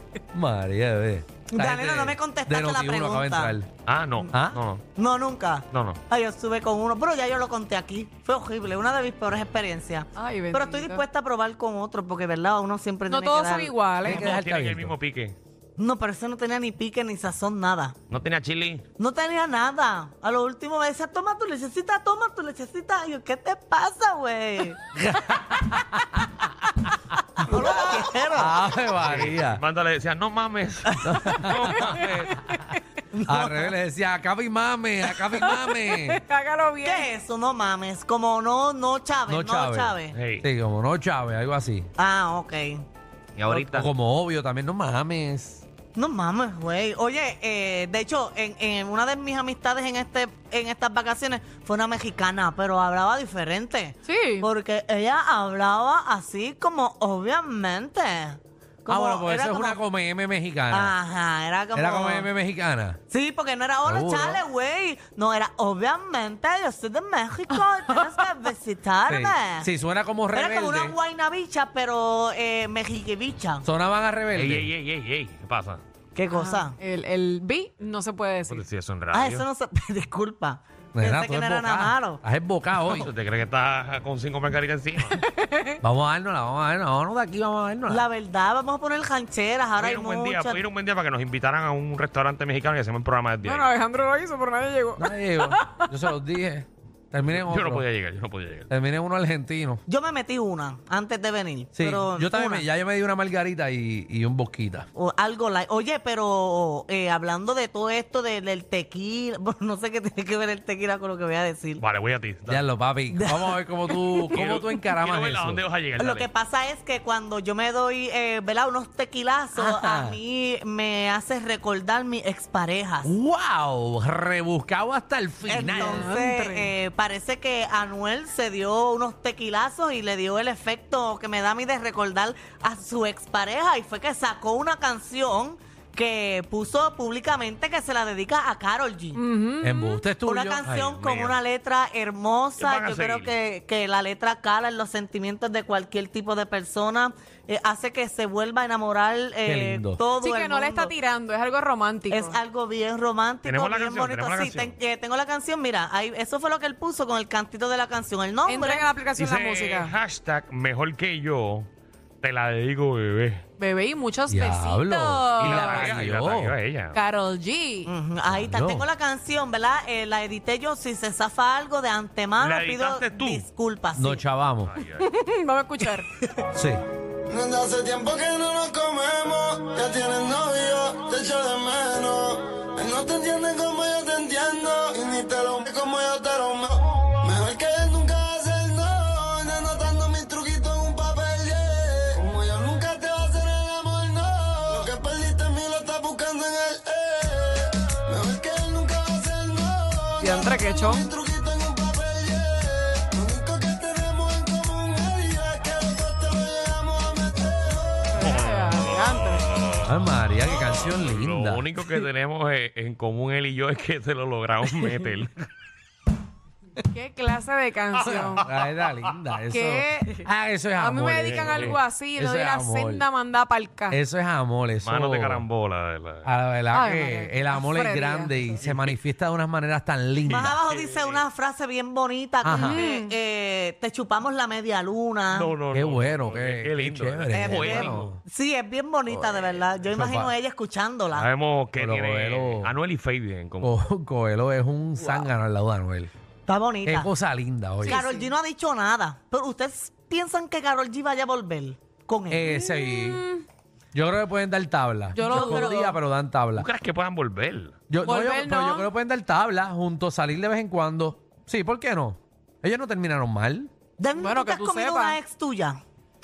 María, ve. Esta Danilo, gente no me contestaste de Noti la Uno acaba de pregunta. entrar. Ah, no. ¿Ah? No, No, nunca. no, no. no. Ay, yo estuve con uno, pero ya yo lo conté aquí. Fue horrible, una de mis peores experiencias. Ay, pero estoy bendito. dispuesta a probar con otro, porque verdad, uno siempre No tiene que todos son dar- Hay iguales. que Todos dejarte tienen el abierto. mismo pique. No, pero ese no tenía ni pique, ni sazón, nada. No tenía chili. No tenía nada. A lo último me decía, toma tu lechecita, toma tu lechecita. Y yo, ¿qué te pasa, güey? no lo quiero. Ave María. Manda le decía, no mames. no mames. Al revés le decía, acaba y mame, acaba y mame. Hágalo bien. ¿Qué es eso? No mames. Como no, no Chávez, no, No Chávez. Chávez. Hey, Sí, como no, Chávez, algo así. Ah, ok. Y ahorita. O como obvio también, no mames. Ah, No mames, güey. Oye, eh, de hecho, en, en una de mis amistades en este, en estas vacaciones fue una mexicana, pero hablaba diferente. Sí. Porque ella hablaba así como obviamente. Como, ah, bueno, pues era eso es como- una come M mexicana. Ajá, era como. Era como M mexicana. Sí, porque no era hola, Seguro. chale, güey. No, era obviamente yo soy de México y tienes que Sí. visitarme. Sí, suena como era rebelde. como una guaynabicha, pero eh, mexiquibicha. Sonaban a rebelde. Ey, ey, ey, ey, ey. ¿Qué pasa? ah, ¿Qué cosa? El, el B no se puede decir. Porque si eso en radio. Ah, eso no se. Disculpa. Nena, Pensé tú que no eres era nada bocada. malo. Estás embocado hoy. ¿Te crees que estás con cinco margaritas encima? Vamos a dárnosla, vamos a dárnosla. Vámonos de aquí, vamos a dárnosla. La verdad, vamos a poner rancheras. Ahora hay Pudiera un buen día, muchas. pudiera un buen día para que nos invitaran a un restaurante mexicano y hacemos un programa desde Bueno, ahí. Alejandro lo hizo, pero nadie llegó. Nadie llegó. Yo se los dije. Terminé en otro. Yo no podía llegar, yo no podía llegar. Terminé en uno argentino. Yo me metí una antes de venir. Sí, pero yo también, una. me- ya yo me di una margarita y, y un bosquita. O algo like. Oye, pero eh, hablando de todo esto, de- del tequila, bueno, no sé qué tiene que ver el tequila con lo que voy a decir. Vale, voy a ti. Ya lo, papi. Vamos a ver cómo tú, cómo Quiero- tú encaramas quiero ver a eso. dónde vas a llegar? Lo dale. que pasa es que cuando yo me doy, eh, ¿verdad? Unos tequilazos, Ajá. a mí me hace recordar mis exparejas. ¡Wow! Rebuscado hasta el final. Entonces, Andre. eh, parece que Anuel se dio unos tequilazos y le dio el efecto que me da a mí de recordar a su expareja y fue que sacó una canción que puso públicamente que se la dedica a Carol G. Embuste es tuyo. Una Ay, canción Dios con mío. una letra ¿Qué van hermosa. a Yo creo seguir? que, que la letra cala en los sentimientos de cualquier tipo de persona. eh, hace que se vuelva a enamorar eh, lindo. todo Sí, el que no le está mundo. tirando, es algo romántico. Es algo bien romántico, Tenemos la bien canción, bonito. tenemos la sí, canción. ten- eh, tengo la canción, mira, ahí, eso fue lo que él puso con el cantito de la canción. El nombre. Entren a la aplicación Dice, la música. hashtag mejor que yo, te la digo, bebé. Bebé y muchos Diablo. Oh. Y la Ah, besitos. tragué, y la yo. tragué a ella. Carol G. Ujú, Ahí está, Diablo. tengo la canción, ¿verdad? Eh, la edité yo. Si se zafa algo de antemano, ¿La pido editaste tú? disculpas. Nos sí. chavamos. Vamos a escuchar. Sí. Desde hace tiempo que no nos comemos, ya tienes novio, te echo de menos. Él no te entiende como yo te entiendo, y ni te lo como yo te lo meo. Mejor que él nunca hace el no, ya anotando mis truquitos en un papel, yeah. Como yo nunca te voy a hacer el amor, no. Lo que perdiste en mí lo estás buscando en él, eh. Mejor que él nunca hace el no. ya Diantre, qué anotando chon. mis truquitos en un papel, yeah. Lo único que tenemos en común es que los dos te lo llegamos a meter. Ay, María, qué canción linda. Lo único que tenemos eh, en común él y yo es que se lo logramos meter. Qué clase de canción. Ay, da linda. Eso, ¿Qué? Ah, eso es amor. A mí me dedican eh, algo así, le eso doy es la amor. senda mandada para el carro. Eso es amor. Eso... Mano de carambola. de la- A Ah, la verdad Ay, que María, el amor es Freddie, grande y se manifiesta de unas maneras tan Más lindas. abajo dice una frase bien bonita como Ajá. que, eh, te chupamos la media luna. No, no, Qué no, bueno, no, qué, qué lindo. qué chévere. Es qué poético. bueno. Sí, es bien bonita, de verdad. Yo imagino va. a ella escuchándola. Sabemos que Pero, tiene pero- Anuel y Faye en común. Co- Coelho es un zángano al lado de Anuel. Está Qué bonita. cosa linda, oye. Carol G no ha dicho nada. Pero ustedes piensan que Carol G vaya a volver con él. Eh, sí. Yo creo que pueden dar tabla. Mm. Yo lo Un dudo. día, pero dan ¿Tú tabla. crees que puedan volver? Yo, no, yo- Volver, pero no. yo creo que pueden dar tabla juntos, salir de vez en cuando. Sí, ¿por qué no? Ellos no terminaron mal Dani, Bueno, ¿tú te que has tú comido sepas. una ex tuya?